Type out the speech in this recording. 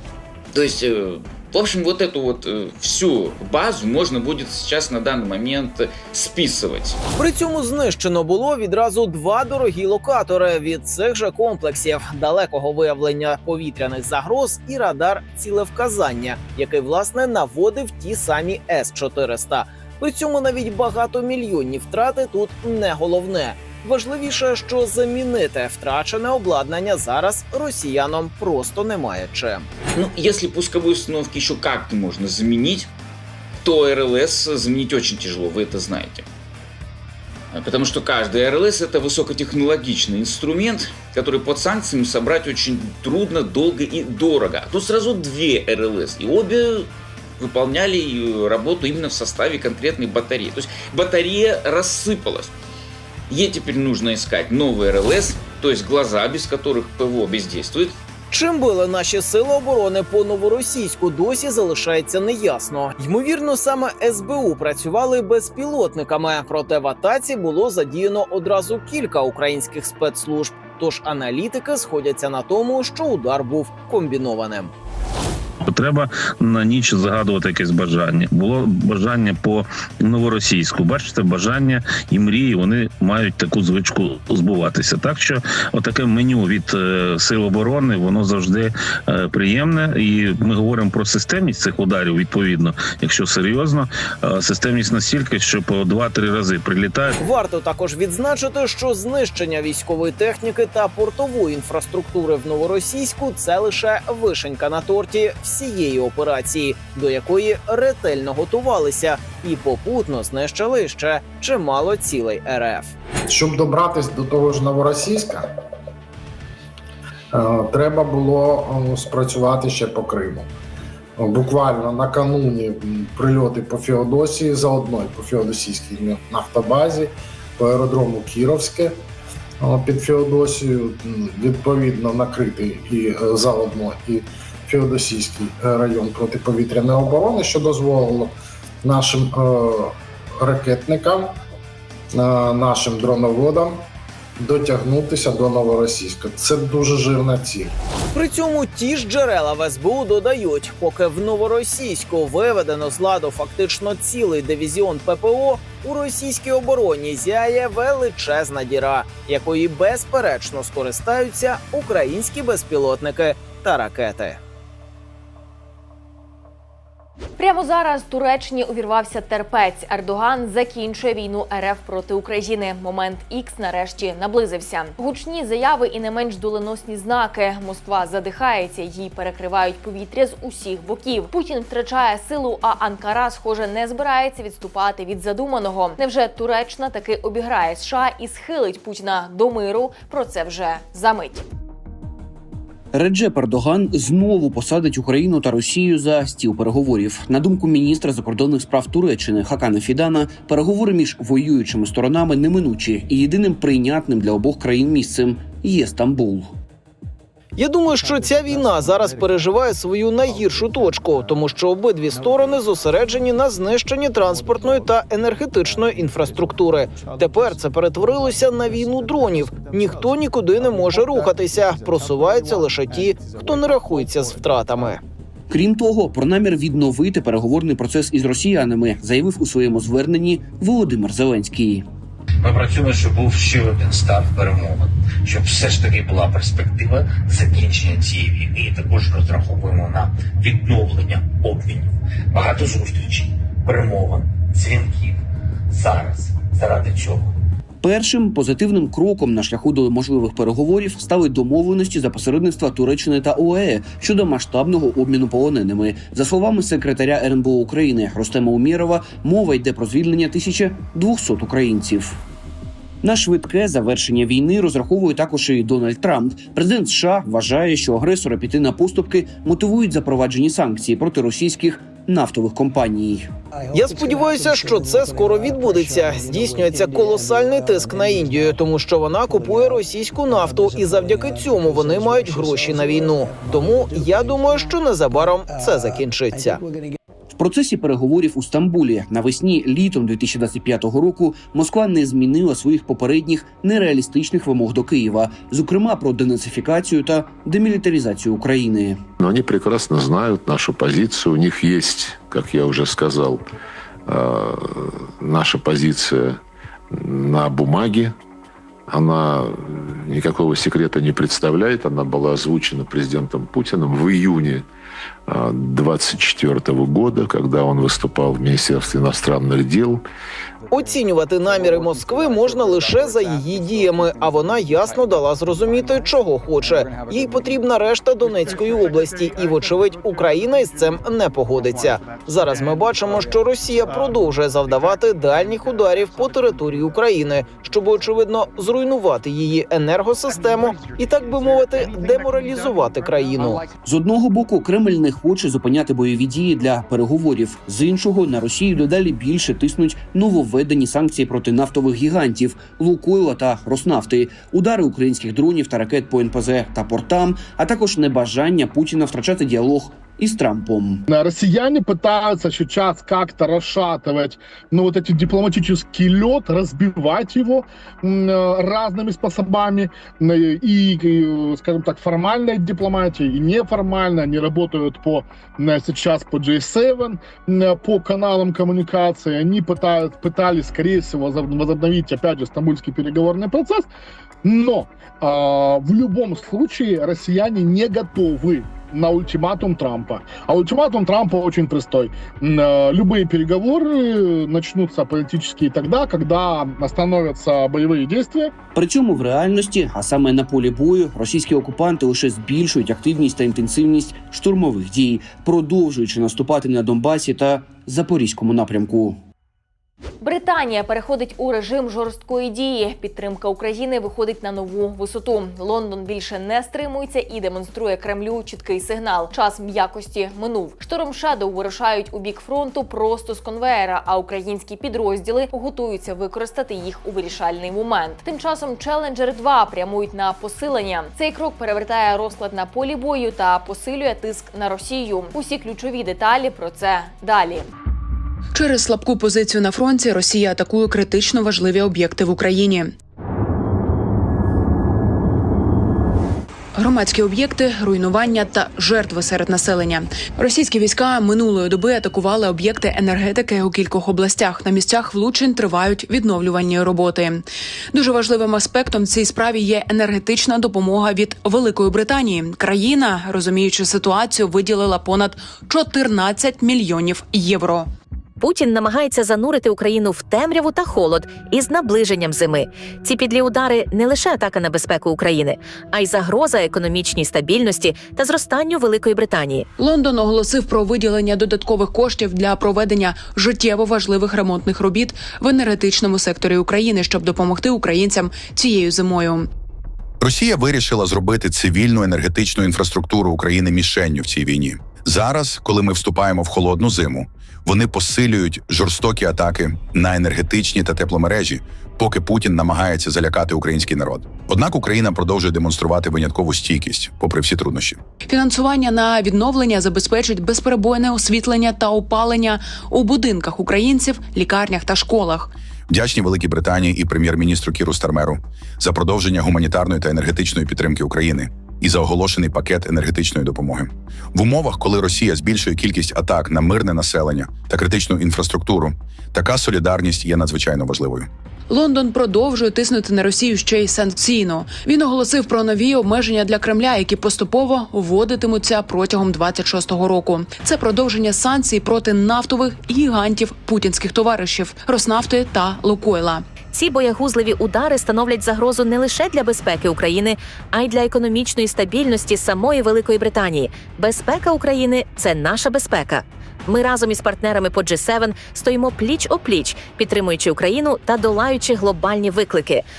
То есть, э, В общем, вот эту вот э, всю базу можна буде зараз на даний момент списувати. При цьому знищено було відразу два дорогі локатори від цих же комплексів далекого виявлення повітряних загроз і радар цілевказання, який власне наводив ті самі С 400 При цьому навіть багатомільйонні втрати тут не головне. Важливіше, що замінити втрачене обладнання зараз росіянам просто немає чим. Ну, якщо пускові установки ще як-то можна замінити, то РЛС заменить очень тяжело, вы это знаете. Потому что каждый РЛС – это высокотехнологичный инструмент, который под санкциями собрать очень трудно, долго и дорого. Тут сразу две РЛС, и обе выполняли е, работу именно в составе конкретной батареи. То тобто есть батарея рассыпалась. Ей теперь нужно искать новый РЛС, то есть глаза, без которых ПВО бездействует, Чим били наші сили оборони по новоросійську, досі залишається неясно. Ймовірно, саме СБУ працювали безпілотниками, проте в атаці було задіяно одразу кілька українських спецслужб. Тож аналітики сходяться на тому, що удар був комбінованим. Треба на ніч загадувати якесь бажання. Було бажання по новоросійську. Бачите, бажання і мрії вони мають таку звичку збуватися. Так що, отаке меню від е, сил оборони воно завжди е, приємне, і ми говоримо про системність цих ударів. Відповідно, якщо серйозно, е, системність настільки, що по 2-3 рази прилітає. Варто також відзначити, що знищення військової техніки та портової інфраструктури в новоросійську це лише вишенька на торті всієї операції, до якої ретельно готувалися і попутно знищили ще чимало цілей РФ. Щоб добратися до того ж новоросійська, е, треба було е, спрацювати ще по Криму. Е, Буквально накануні прильоти по Феодосії, заодно по Феодосійській нафтобазі, по аеродрому Кіровське під Феодосією, відповідно накритий і заодно і Феодосійський е, район протиповітряної оборони, що дозволило нашим е, ракетникам е, нашим дроноводам дотягнутися до новоросійська. Це дуже жирна ціль. При цьому ті ж джерела в СБУ додають, поки в новоросійську виведено з ладу фактично цілий дивізіон ППО, у російській обороні зяє величезна діра, якої безперечно скористаються українські безпілотники та ракети. Прямо зараз Туреччині увірвався терпець. Ердоган закінчує війну РФ проти України. Момент Ікс нарешті наблизився. Гучні заяви і не менш доленосні знаки. Москва задихається, їй перекривають повітря з усіх боків. Путін втрачає силу, а Анкара, схоже, не збирається відступати від задуманого. Невже Туреччина таки обіграє США і схилить Путіна до миру? Про це вже за мить. Реджеп Ердоган знову посадить Україну та Росію за стіл переговорів. На думку міністра закордонних справ Туреччини Хакана Фідана, переговори між воюючими сторонами неминучі, і єдиним прийнятним для обох країн місцем є Стамбул. Я думаю, що ця війна зараз переживає свою найгіршу точку, тому що обидві сторони зосереджені на знищенні транспортної та енергетичної інфраструктури. Тепер це перетворилося на війну дронів. Ніхто нікуди не може рухатися. Просуваються лише ті, хто не рахується з втратами. Крім того, про намір відновити переговорний процес із росіянами заявив у своєму зверненні Володимир Зеленський. Ми працюємо, щоб був ще один старт перемовин, щоб все ж таки була перспектива закінчення цієї війни. І також розраховуємо на відновлення обмінів. Багато зустрічей, перемовин, дзвінків. Зараз заради цього. Першим позитивним кроком на шляху до можливих переговорів стали домовленості за посередництва Туреччини та ОАЕ щодо масштабного обміну полоненими. За словами секретаря РНБО України Ростема Умєрова, мова йде про звільнення 1200 українців. На швидке завершення війни розраховує також і Дональд Трамп. Президент США вважає, що агресора піти на поступки мотивують запроваджені санкції проти російських нафтових компаній. Я сподіваюся, що це скоро відбудеться. Здійснюється колосальний тиск на Індію, тому що вона купує російську нафту, і завдяки цьому вони мають гроші на війну. Тому я думаю, що незабаром це закінчиться процесі переговорів у Стамбулі навесні літом 2025 року Москва не змінила своїх попередніх нереалістичних вимог до Києва, зокрема про денацифікацію та демілітаризацію України. Ну, вони прекрасно знають нашу позицію. У них є, як я вже сказав, е, наша позиція на бумагі. Она никакого секрета не представляет. Она была озвучена президентом Путиным в июне 2024 года, когда он выступал в Министерстве иностранных дел. Оцінювати наміри Москви можна лише за її діями, а вона ясно дала зрозуміти, чого хоче. Їй потрібна решта Донецької області, і, вочевидь, Україна із цим не погодиться. Зараз ми бачимо, що Росія продовжує завдавати дальніх ударів по території України, щоб очевидно зруйнувати її енергосистему і, так би мовити, деморалізувати країну. З одного боку, Кремль не хоче зупиняти бойові дії для переговорів. З іншого на Росію дедалі більше тиснуть нововведені санкції проти нафтових гігантів Лукойла та Роснафти, удари українських дронів та ракет по НПЗ та портам, а також небажання Путіна втрачати діалог із Трампом. Россияне пытаются сейчас как-то расшатывать, ну, вот эти дипломатический лед, разбивать его э, разными способами. М, И, и, скажем так, формальная дипломатия и неформальная. Они работают по, м, сейчас по J7, м, по каналам коммуникации. Они пытают, пытались, скорее всего, возоб- возобновить, опять же, стамбульский переговорный процесс. Но а, в любом случае россияне не готовы на ультиматум Трампа. А ультиматум Трампа очень простой. Э, любые переговоры начнутся политические тогда, когда остановятся бойові дії. Причому в реальності, а саме на полі бою, російські окупанти лише збільшують активність та інтенсивність штурмових дій, продовжуючи наступати на Донбасі та Запорізькому напрямку. Британія переходить у режим жорсткої дії. Підтримка України виходить на нову висоту. Лондон більше не стримується і демонструє Кремлю чіткий сигнал. Час м'якості минув. Шторм Шадоу вирушають у бік фронту просто з конвеєра. А українські підрозділи готуються використати їх у вирішальний момент. Тим часом Челенджер 2 прямують на посилення. Цей крок перевертає розклад на полі бою та посилює тиск на Росію. Усі ключові деталі про це далі. Через слабку позицію на фронті Росія атакує критично важливі об'єкти в Україні. громадські об'єкти, руйнування та жертви серед населення. Російські війська минулої доби атакували об'єкти енергетики у кількох областях. На місцях влучень тривають відновлювальні роботи. Дуже важливим аспектом цій справі є енергетична допомога від Великої Британії. Країна, розуміючи ситуацію, виділила понад 14 мільйонів євро. Путін намагається занурити Україну в темряву та холод із наближенням зими. Ці підлі удари не лише атака на безпеку України, а й загроза економічній стабільності та зростанню Великої Британії. Лондон оголосив про виділення додаткових коштів для проведення життєво важливих ремонтних робіт в енергетичному секторі України, щоб допомогти українцям цією зимою. Росія вирішила зробити цивільну енергетичну інфраструктуру України мішенню в цій війні. Зараз, коли ми вступаємо в холодну зиму, вони посилюють жорстокі атаки на енергетичні та тепломережі, поки Путін намагається залякати український народ. Однак Україна продовжує демонструвати виняткову стійкість, попри всі труднощі. Фінансування на відновлення забезпечить безперебойне освітлення та опалення у будинках українців, лікарнях та школах. Вдячні Великій Британії і прем'єр-міністру Кіру Стармеру за продовження гуманітарної та енергетичної підтримки України і за оголошений пакет енергетичної допомоги в умовах, коли Росія збільшує кількість атак на мирне населення та критичну інфраструктуру. Така солідарність є надзвичайно важливою. Лондон продовжує тиснути на Росію ще й санкційно. Він оголосив про нові обмеження для Кремля, які поступово вводитимуться протягом 26-го року. Це продовження санкцій проти нафтових гігантів путінських товаришів Роснафти та Лукойла. Ці боягузливі удари становлять загрозу не лише для безпеки України, а й для економічної стабільності самої Великої Британії. Безпека України це наша безпека. Ми разом із партнерами по G7 стоїмо пліч опліч, підтримуючи Україну та долаючи глобальні виклики.